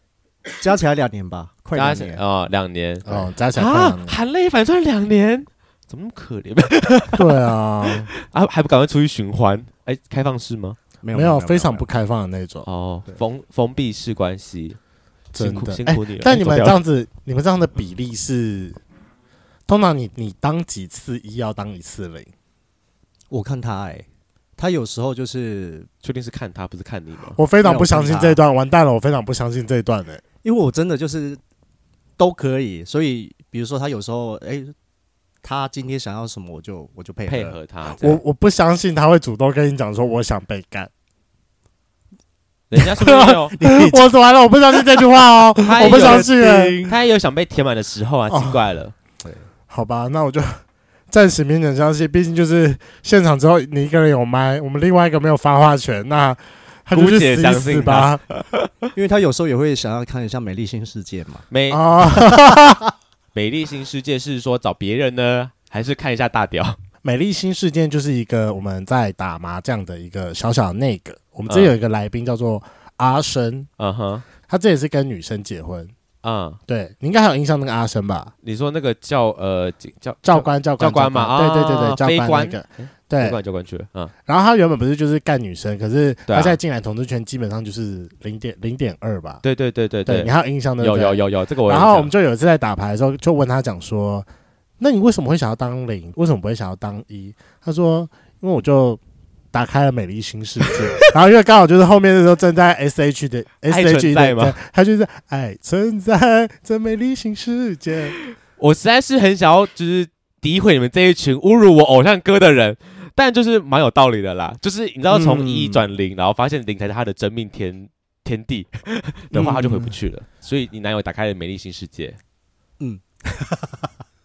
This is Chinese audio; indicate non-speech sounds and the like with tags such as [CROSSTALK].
加起来两年吧，快大两家想年。啊，两年哦，加起来快啊两， [LAUGHS] 年含泪反串两年，怎么那么可怜 [LAUGHS] 对啊，啊？还不赶快出去循环？哎，开放式吗？没没有非常不。开放的那种。哦对，封封闭式关系。辛真苦的辛哎苦你了。但你走们掉这样子，你们这样的比例是，通常你你当几次一要当一次零，我看他哎、他有时候就是确定是看他，不是看你吗？我非常不相信这一段，完蛋了，我非常不相信这一段的、因为我真的就是都可以，所以比如说他有时候哎、他今天想要什么我就我就配合。配合他，这样我我不相信他会主动跟你讲说我想被干，人家说没有，我完了，我不相信这句话哦，他也我不相信、欸，有他也有想被填满的时候啊，哦奇怪了，好吧，那我就 [LAUGHS] 暂时勉强相信，毕竟就是现场之后你一个人有麦，我们另外一个没有发话权，那他就姑去且死相一死信吧，因为他有时候也会想要看一下《美丽新世界》嘛，美啊。美丽新世界是说找别人呢，还是看一下大屌？ [LAUGHS] 美丽新事件就是一个我们在打麻将的一个小小的内个。我们这有一个来宾叫做阿生，嗯哼，他这也是跟女生结婚。嗯，对，你应该还有印象那个阿生吧？你说那个叫呃警叫教官，教官，教官嘛对啊对对对，非教官那个。教对，官教官去了，嗯，然后他原本不是就是干女生，可是对他啊现在进来同志圈基本上就是零点零点二吧？对对对对对，你，还有印象的？有有。有有这个我有然印象，后我们就有一次在打牌的时候，就问他讲说：“那你为什么会想要当零？为什么不会想要当一？”他说：“因为我就打开了美丽新世 [LAUGHS] 界，然后因为刚好就是后面的时候正在 S H 的 S 爱 H 存在吗的，他就是爱存在这美丽新世界。我实在是很想要就是诋毁你们这一群侮辱我偶像歌的人，但就是蛮有道理的啦。就是你知道从嗯一转零，然后发现零才是他的真命天 [LAUGHS] 天地的话，他就回不去了。嗯所以你男友打开了美丽新世界。 [LAUGHS] 嗯，